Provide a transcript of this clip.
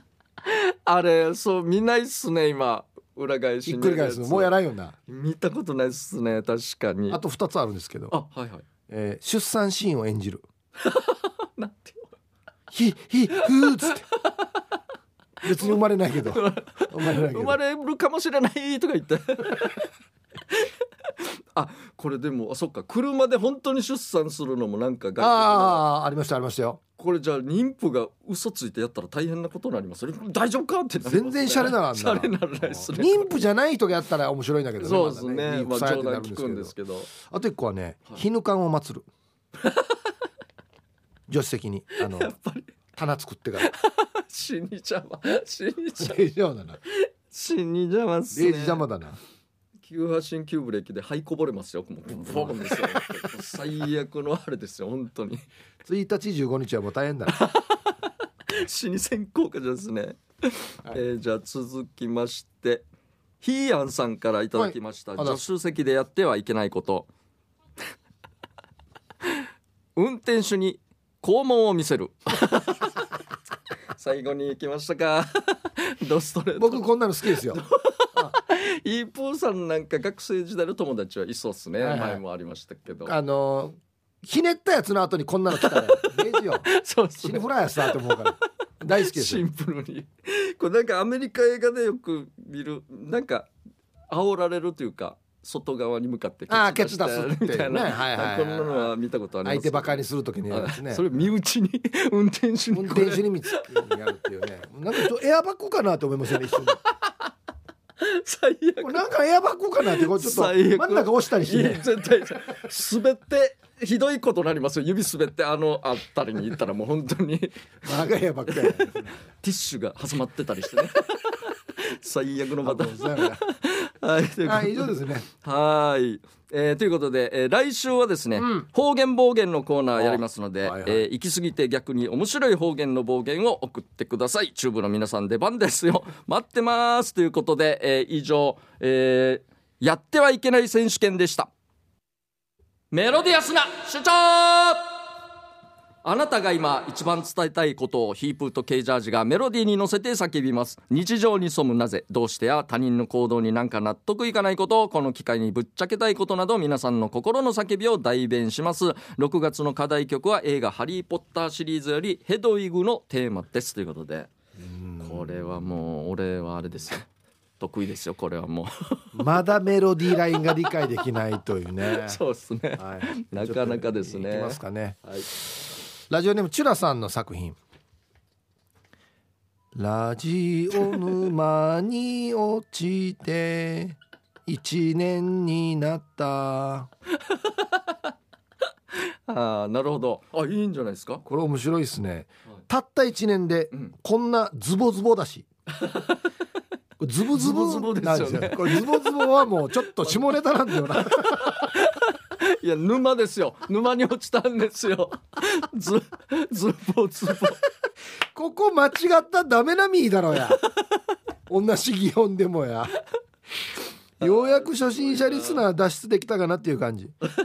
あれそう見ないっすね今裏返しひっにくり返すのもうやらんよな見たことないっすね確かにあと2つあるんですけど、あはいはいえー出産シーンを演じるあなんてひひふーっつって別に生まれないけ ど生まれな生いけどまれるかもしれないとか言って あこれでもあそっか車で本当に出産するのもなんか外国のああありましたありましたよこれじゃあ妊婦が嘘ついてやったら大変なことになりますよね大丈夫かってなりますね全然シャレならんなシャレならないですね妊婦じゃない人がやったら面白いんだけどそうですねままあだ妊婦さん冗ってな談るん聞ですくけんどですけどあと一個はねはい絹缶を祀る助手席に あのやっぱり棚作ってから死に邪魔死に邪魔大丈夫だな死に邪魔っすね0時邪魔だな急発進急ブレーキではいこぼれますよもうボンですよ最悪のあれですよ本当に1日15日はもう大変だな 死に先行かじゃですね、はいえーじゃあ続きましてひーやんさんからいただきました、はいあ助手席でやってはいけないこと 運転手に肛門を見せる 最後に行きましたか ドストレート僕こんなの好きですよイープーさんなんか学生時代の友達はいそうっすね、はいはい前もありましたけどあのひねったやつの後にこんなの来た ら0時よそうっす死ねにフライやスだと思うから大好き ですシよンプルにこれなんかアメリカ映画でよく見るなんか煽られるというか外側に向かってあーケツ出出すっしていうねみたいはないはいはいなんかこんなのは見たことあります相手ばかりりするときにやるんですねそれ身内に運転手に運転手に見つけにやるっていうねなんかちょエアバッグかなと思いますよね一 瞬最こ悪れなんかエアバッグかなってこうちょっと最真悪ん中押したりしていやね絶対滑ってひどいことになりますよ指滑ってあのあったりに行ったらもう本当にテなんかエアバッグやィッシュが挟まってたりして ね最悪のパターンはいということはでい以上ですねはーい、えーということで、えー来週はですね、うん方言暴言のコーナーやりますので、あはいはいえー行き過ぎて逆に面白い方言の暴言を送ってくださいチューブの皆さん出番ですよ 待ってますということで、えー以上、えーやってはいけない選手権でしたメロディアスな主張あなたが今一番伝えたいことをヒープーとケイジャージがメロディーに乗せて叫びます日常に潜むなぜどうしてや他人の行動になんか納得いかないことこの機会にぶっちゃけたいことなど皆さんの心の叫びを代弁します6月の課題曲は映画「ハリー・ポッター」シリーズより「ヘドウィグ」のテーマですということでこれはもう俺はあれですよ 得意ですよこれはもうまだメロディーラインが理解できないというね そうですねはいなかなかですねいきますかねはいラジオネームチュラさんの作品ラジオ沼に落ちて一年になったああなるほどあいいんじゃないですかこれ面白いですねたった1年でうんこんなズボズボだしこれズボズズボボズボですなよんねですよこれズボズボはもうちょっと下ネタなんだ よないや沼ですよ沼に落ちたんですよ ずずぼずぼここ間違ったらダメなみーだろうや女市議読んでもやようやく初心者リスナー脱出できたかなっていう感じ